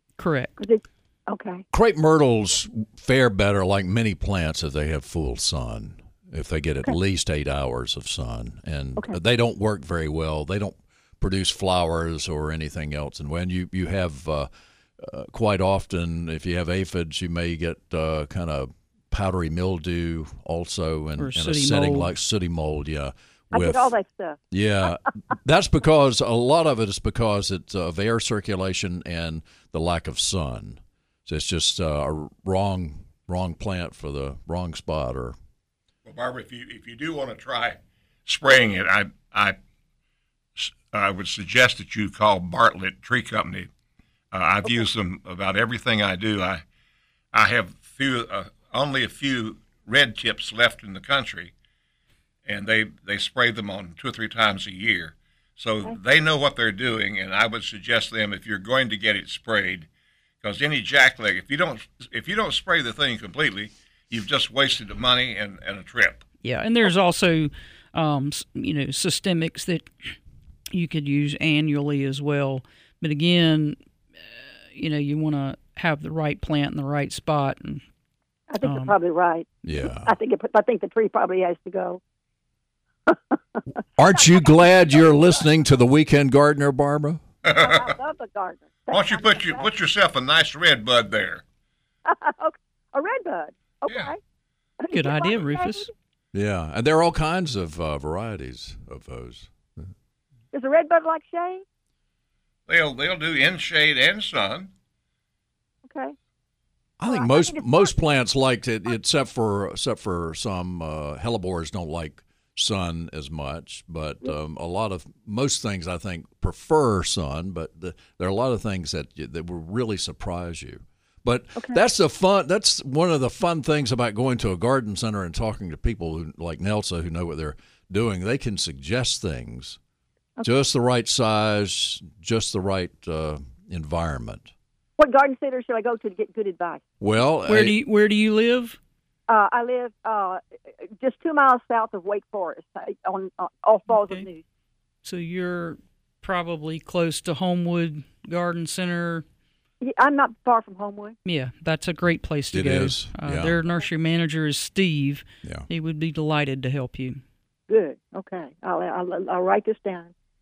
correct 'Cause it- okay. Crepe myrtles fare better, like many plants, if they have full sun. If they get at least eight hours of sun, and Okay. they don't work very well, they don't produce flowers or anything else. And when you you have uh, uh, quite often, if you have aphids, you may get uh, kind of powdery mildew also, and, Or and a sooty setting mold. like sooty mold. Yeah, I did all that stuff. yeah, that's because a lot of it is because it's of air circulation and the lack of sun. So it's just uh, a wrong wrong plant for the wrong spot. Or Well, Barbara, if you if you do want to try spraying it, I I I would suggest that you call Bartlett Tree Company. Uh, I've used them about everything I do. I I have few uh, only a few red tips left in the country, and they they spray them on two or three times a year, so they know what they're doing. And I would suggest them if you're going to get it sprayed, because any jackleg, if you don't if you don't spray the thing completely, you've just wasted the money and, and a trip. yeah and there's also um, s- you know systemics that you could use annually as well but again uh, you know you want to have the right plant in the right spot and um, I think you're probably right. yeah, I think it, I think the tree probably has to go. aren't you glad you're listening to the Weekend Gardener, Barbara? I love the gardener. Why don't you put you put yourself a nice red bud there? Okay. A red bud. Okay. Yeah. good You idea like rufus that? Yeah, and there are all kinds of uh, varieties of those. Does a red bud like shade? They'll they'll do in shade and sun. Okay. I think I most think it's most plants like it, except for except for some uh, hellebores don't like sun as much. But Mm. um, a lot of most things I think prefer sun. But the, there are a lot of things that you- that will really surprise you. But that's the fun. That's one of the fun things about going to a garden center and talking to people who, like Nelsa who know what they're doing. They can suggest things, just the right size, just the right uh, environment. What garden center should I go to to get good advice? Well, where a- do you where do you live Uh, I live uh, just two miles south of Wake Forest uh, on uh, off Falls Okay. of News. So you're probably close to Homewood Garden Center. Yeah, I'm not far from Homewood. Yeah, that's a great place to It go. is, Uh, yeah. Their nursery manager is Steve. yeah. He would be delighted to help you. Good. Okay. I'll, I'll, I'll write this down.